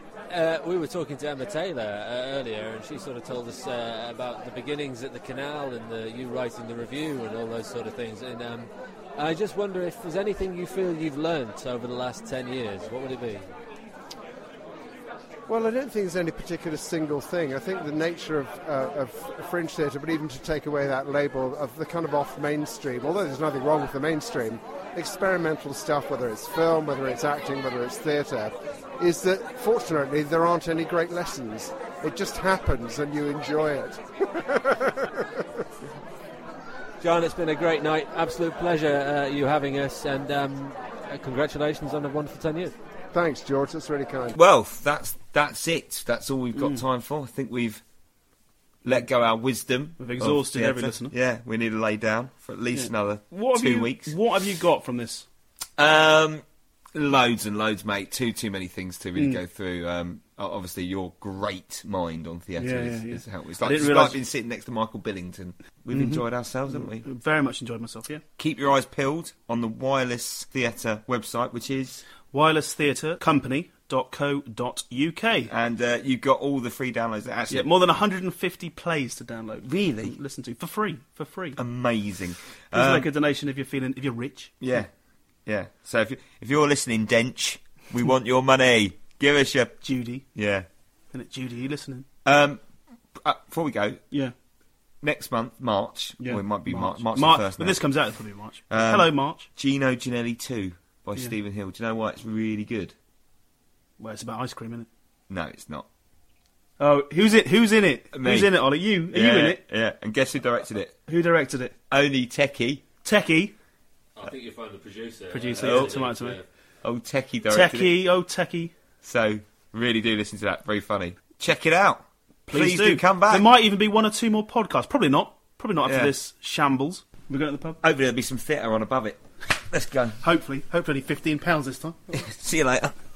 Uh, we were talking to Emma Taylor uh, earlier, and she sort of told us uh, about the beginnings at the canal and the, you writing the review and all those sort of things. And um, I just wonder if there's anything you feel you've learnt over the last 10 years. What would it be? Well, I don't think there's any particular single thing. I think the nature of, uh, of fringe theatre, but even to take away that label of the kind of off mainstream, although there's nothing wrong with the mainstream, experimental stuff, whether it's film, whether it's acting, whether it's theatre, is that fortunately there aren't any great lessons. It just happens and you enjoy it. John, it's been a great night. Absolute pleasure uh, you having us, and um, uh, congratulations on a wonderful 10 years. Thanks, George. That's really kind. Well, that's that's it. That's all we've got Mm. time for. I think we've let go our wisdom. We've of exhausted every theatre. listener. Yeah, we need to lay down for at least Yeah. another What have two you, weeks. What have you got from this? Um, loads and loads, mate. Too too many things to really Mm. go through. Um, obviously, your great mind on theatre Yeah, is, yeah, yeah. is helpful. It's like, it's like being sitting next to Michael Billington. We've Mhm. enjoyed ourselves, haven't we? Very much enjoyed myself. Yeah. Keep your eyes peeled on the Wireless Theatre website, which is wirelesstheatrecompany.co.uk. And uh, you've got all the free downloads. That actually, Yeah, more than 150 plays to download. Really? Listen to for free. For free. amazing. Please Um, make a donation if you're feeling if you're rich. Yeah, yeah. So if you, if you're listening, Dench, we want your money. Give us your Judy. Yeah. Isn't it, Judy? You listening? Um, uh, before we go, Yeah. next month, March. Yeah, or it might be March. March. March, March, but this comes out, it's probably March. Um, Hello, March. Gino Ginelli two by Yeah. Stephen Hill. Do you know why it's really good? Well, it's about ice cream, isn't it? No, it's not. Oh, who's it? Who's in it? Me. Who's in it, Ollie? You? Are yeah, you in it? Yeah. And guess who directed it? Who directed it? Only Techie. Techie. I think you'll find the producer. Producer, uh, yeah, tomato, tomato. Oh, Techie directed it. Techie. Oh, Techie. So really do listen to that. Very funny. Check it out. Please, do. come back. There might even be one or two more podcasts. Probably not. Probably not after Yeah. this shambles. We're going to the pub. Hopefully there'll be some theatre on above it. Let's go. Hopefully. Hopefully, fifteen pounds this time. See you later.